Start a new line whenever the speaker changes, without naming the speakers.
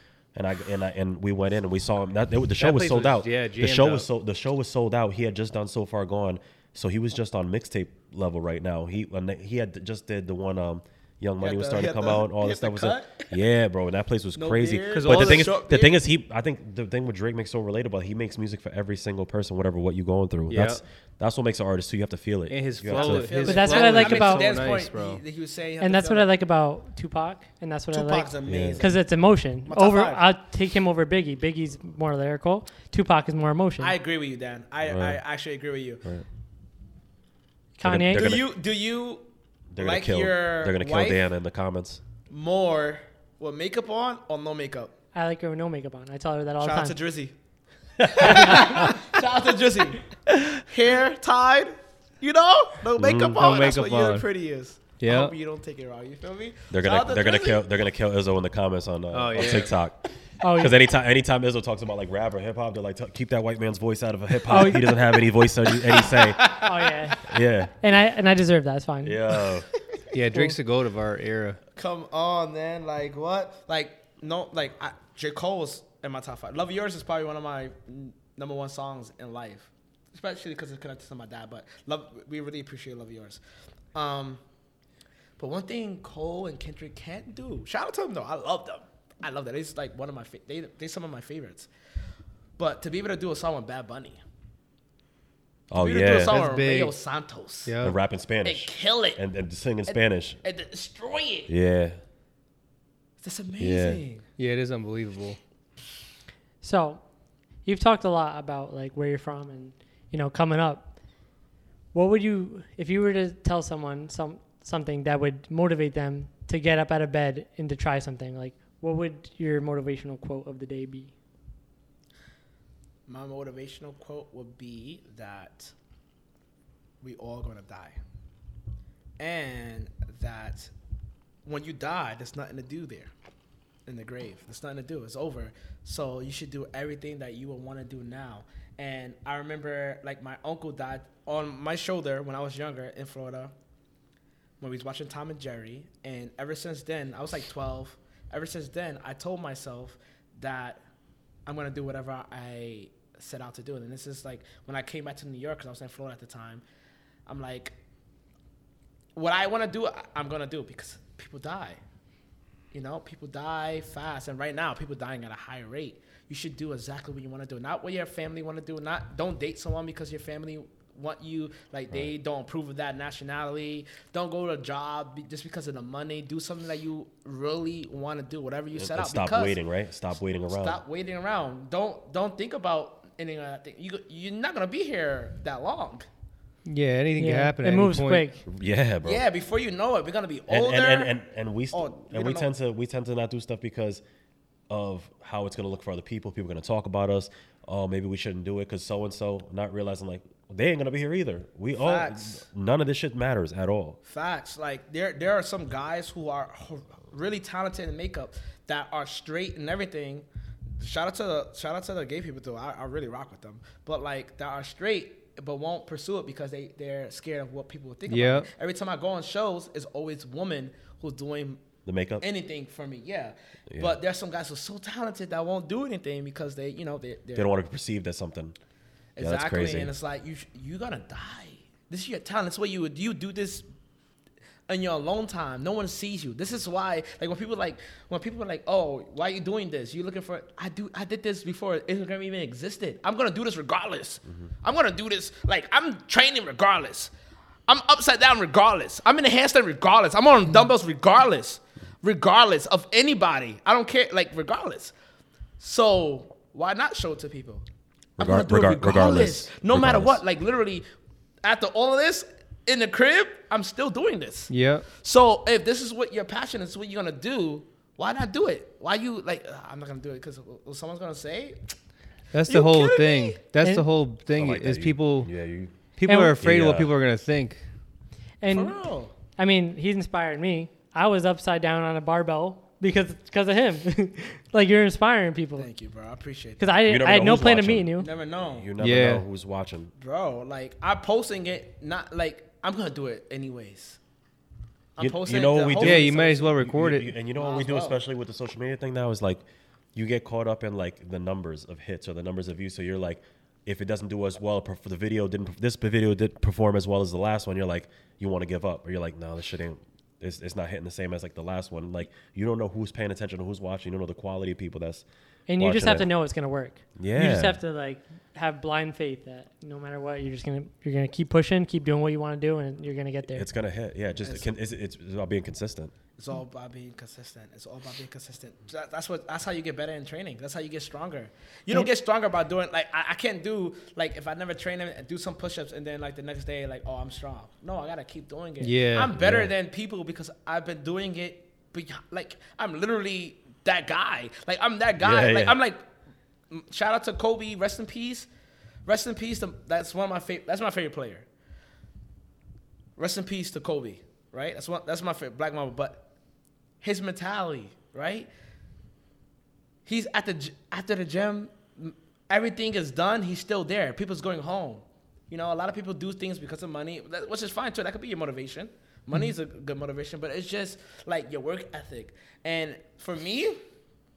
and I and I and we went in and we saw him. That, it was- the show was
place
sold
was-
out.
yeah,
the
jammed
show was
up.
so the show was sold out. He had just done so far gone, so he was just on mixtape level right now. He and he had just did the one. um Young Money
had
was
the-
starting
he
to
had
come out.
the-
All
he
this
had
stuff
the
was, a, yeah, bro. And that place was
No
crazy.
beard. 'Cause
But
all
the
the
thing is,
short
the thing is, he. I think the thing with Drake makes so relatable. He makes music for every single person, whatever what you're going through.
Yeah.
That's that's what makes an artist too. You have to feel it.
And his
You have
flow-
to-
his
But that's what I
flow
like
was
about-
so
Dan's
nice,
point,
bro.
he, he was saying,
And that's what I like about Tupac, and that's what I like.
Tupac's amazing.
Because it's emotion.
My top
Over,
five.
I'll take him over Biggie. Biggie's more lyrical. Tupac is more emotion.
I agree with you, Dan. I, I actually agree with you.
They're gonna-
Kanye.
they're
Do
gonna-
you do you
They're
like
gonna kill.
your
They're gonna kill
wife
Dan in the comments.
more with makeup on or no makeup?
I like her with no makeup on. I tell her that all
Shout out
the
to
time.
Drizzy. Shout out to Drizzy. Hair tied, you know, no
Mm,
makeup on. that's
makeup
what you're
on.
pretty is.
Yeah.
I hope you don't take it wrong. You feel me?
They're
Shout out
gonna
to
they're gonna
Drizzy.
kill they're gonna kill Izzo in the comments on, uh, on
yeah.
TikTok.
Oh,
Because
yeah.
anytime anytime Izzo talks about like rap or hip hop, they're like "T- keep that white man's voice out of a hip hop.
Oh, yeah.
he doesn't have any voice any, any say.
oh yeah.
Yeah,
And I and I deserve that. It's fine.
yeah.
Yeah, Drake's the goat of our era.
Come on, man. Like what? Like no. Like I, J Cole's in my top five. Love Yours is probably one of my n- number one songs in life, especially because it's connected to my dad. But love, we really appreciate Love Yours. Um, but one thing Cole and Kendrick can't do. Shout out to them though. I love them. I love that. It's like one of my fa- they they some of my favorites. But to be able to do a song with Bad Bunny,
Oh
to be able to do a
yeah.
song
That's
with
big.
Romeo Santos,
Yeah.
And rap in
and
Spanish
kill it
and, and sing in Spanish.
and destroy it.
Yeah.
That's amazing.
Yeah, it is unbelievable.
So, you've talked a lot about like where you're from and you know coming up. What would you if you were to tell someone some something that would motivate them to get up out of bed and to try something? Like, what would your motivational quote of the day be?
My motivational quote would be that we all gonna die. And that when you die, there's nothing to do there in the grave. There's nothing to do. It's over. So you should do everything that you would want to do now. And I remember like my uncle died on my shoulder when I was younger in Florida when we was watching Tom and Jerry, and ever since then, I was like 12. Ever since then, I told myself that I'm gonna do whatever I set out to do. And this is like when I came back to New York because I was in Florida at the time. I'm like, what I want to do, I- I'm gonna do because people die. You know, people die fast, and right now, people dying at a high rate. You should do exactly what you want to do, not what your family want to do. Not don't date someone because your family want you like they don't approve of that nationality. Don't go to a job be- just because of the money. Do something that you really want to do, whatever you set
and
out.
stop
because
waiting, right? Stop waiting around.
Stop waiting around. Don't don't think about any of that thing. You you're not gonna be here that long.
Yeah, anything
Yeah.
can happen.
It
at any
moves
point.
quick.
Yeah, bro.
Yeah, before you know it, we're gonna be
and,
older.
and, and, and, and we st-
Oh, we
and we
don't
tend to we tend to not do stuff because of how it's gonna look for other people. People are gonna talk about us. Oh, maybe we shouldn't do it because so and so. Not realizing like they ain't gonna be here either. We
Facts.
all none of this shit matters at all.
Facts. Like there, there are some guys who are ho- really talented in makeup that are straight and everything. Shout out to the shout out to the gay people too. I, I really rock with them. But like that are straight but won't pursue it because they they're scared of what people will think
Yep.
about. it. Every time I go on shows, it's always woman who's doing
The makeup.
anything for me. Yeah. But there's some guys who are so talented that won't do anything because they you know they
they don't want to be perceived as something. Yeah, that's
Exactly,
crazy.
and it's like you sh- you gonna die. This is your talent. That's what you would you do this in your alone time. No one sees you. This is why like when people like when people are like, oh, why are you doing this? You looking for? I do. I did this before Instagram even existed. I'm gonna do this regardless.
Mm-hmm.
I'm gonna do this. Like I'm training regardless. I'm upside down regardless. I'm in a handstand regardless. I'm on dumbbells regardless. Regardless of anybody. I don't care. Like regardless. So why not show it to people? I'm
Regar-
gonna do it
regar- regardless.
No matter
Regardless.
what, like literally, after all of this in the crib, I'm still doing this.
Yep.
So if this is what your passion is, what you're gonna do, why not do it? Why you like? "Ugh, I'm not gonna do it because someone's gonna say.
That's
You
the whole
kidding
thing.
me?
That's
And-
the whole
I
thing
like that.
is
You-
people
Yeah, you.
people
And-
are afraid of what
Yeah.
people are gonna think.
Mm.
For
And
real.
I mean, he's inspired me. I was upside down on a barbell because because of him. like you're inspiring people.
Thank you, bro. I appreciate that.
Because I
You
didn't,
never
I had
know
no
who's
plan of
watching.
meeting you.
Never know,
You never
Yeah.
know who's watching.
bro. Like I'm posting it, not like I'm gonna do it anyways. I'm
You- you
posting.
know
the
what we do?
whole-
Yeah,
it's
you might as well record
You-
it.
you- and you know what
Might
we
as
do,
well.
especially with the social media thing now, is like you get caught up in like the numbers of hits or the numbers of views. So you're like, if it doesn't do as well, perf- the video didn't, this video did perform as well as the last one. You're like, you want to give up, or you're like, no, this shit ain't. It's, it's not hitting the same as like the last one. Like you don't know who's paying attention, who's watching. You don't know the quality of people that's.
And you just
watching
have
it.
to know it's gonna work. You
Yeah.
just have to like have blind faith that no matter what, you're just gonna you're gonna keep pushing, keep doing what you want to do, and you're gonna get there.
It's gonna hit. Yeah, just can, it's, it's, it's about being consistent.
It's all about being consistent. It's all about being consistent. That- That's what. That's how you get better in training. That's how you get stronger. You don't get stronger by doing like I, I can't do like if I never train and do some push-ups and then like the next day like oh I'm strong. No, I gotta keep doing it.
Yeah,
I'm better
yeah.
than people because I've been doing it. Be- like I'm literally that guy. Like I'm that guy.
Yeah,
like
yeah.
I'm like m- shout out to Kobe. Rest in peace. Rest in peace. To, that's one of my favorite. That's my favorite player rest in peace to Kobe, right? That's one, that's my favorite black mama, but his mentality, right? He's at the gy- after the gym, m- everything is done, he's still there. People's going home. You know, a lot of people do things because of money, that, which is fine too. That could be your motivation. Money is a
Mm-hmm.
good motivation, but it's just like your work ethic. And for me,